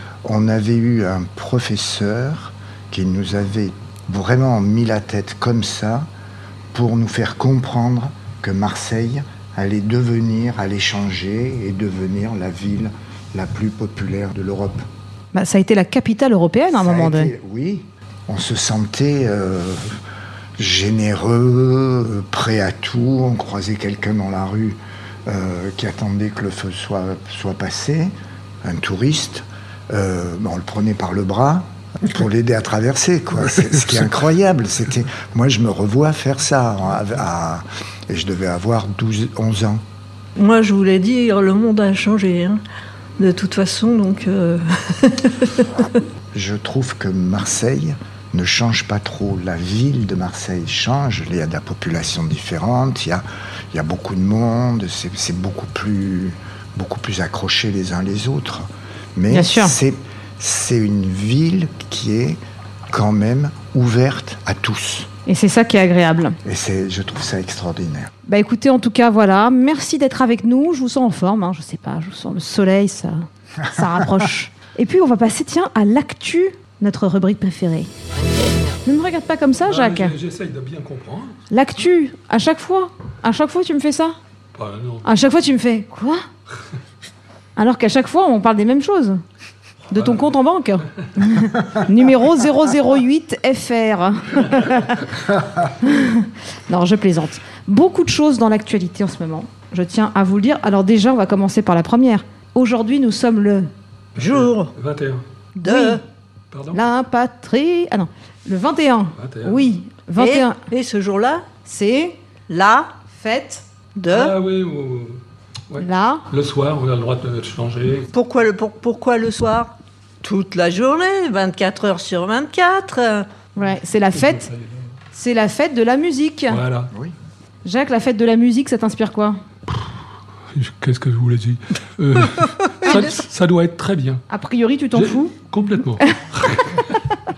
on avait eu un professeur qui nous avait vraiment mis la tête comme ça pour nous faire comprendre que Marseille allait devenir, allait changer et devenir la ville la plus populaire de l'Europe. Bah, ça a été la capitale européenne à un Ça a moment donné. été- Oui, on se sentait euh, généreux, euh, prêt à tout. On croisait quelqu'un dans la rue euh, qui attendait que le feu soit, soit passé, un touriste. Euh, ben, on le prenait par le bras pour l'aider à traverser, quoi. C'est ce qui est incroyable. C'était, moi, je me revois faire ça. à- à- et je devais avoir 12, 11 ans. Moi, je voulais dire, le monde a changé, hein. de toute façon, donc. euh, Je trouve que Marseille ne change pas trop. La ville de Marseille change. Il y a de la population différente, il y a, il y a beaucoup de monde, c'est c'est beaucoup plus, beaucoup plus accroché les uns les autres. Mais Bien sûr. c'est c'est une ville qui est quand même ouverte à tous. Et c'est ça qui est agréable. Et c'est- je trouve ça extraordinaire. Bah écoutez, en tout cas, voilà. Merci d'être avec nous. Je vous sens en forme. Hein, je sais pas, je vous sens le soleil, ça, ça rapproche. Et puis, on va passer, tiens, à l'actu, notre rubrique préférée. Ne me regarde pas comme ça, Jacques. Bah, j'ai- J'essaye de bien comprendre. L'actu, à chaque fois. À chaque fois, tu me fais ça. Bah, non. À chaque fois, tu me fais quoi Alors qu'à chaque fois, on parle des mêmes choses. De ton compte en banque. Numéro 008 FR. non, je plaisante. Beaucoup de choses dans l'actualité en ce moment. Je tiens à vous le dire. Alors déjà, on va commencer par la première. Aujourd'hui, nous sommes le... Jour 21. de. Pardon La patrie... Ah non, le 21. 21. Oui, 21. Et, et ce jour-là, C'est la fête. de. Ah oui, oui, oui. Ouais. Là, Le soir, on a le droit de changer. Pourquoi le, pour- pourquoi le soir Toute la journée, 24 heures sur 24. euh, ouais, c'est la fête. C'est la fête de la musique. Voilà. Oui. Jacques, la fête de la musique, ça t'inspire quoi Qu'est-ce que je voulais dire Euh, ça, ça doit être très bien. A priori, tu t'en J'ai- fous Complètement.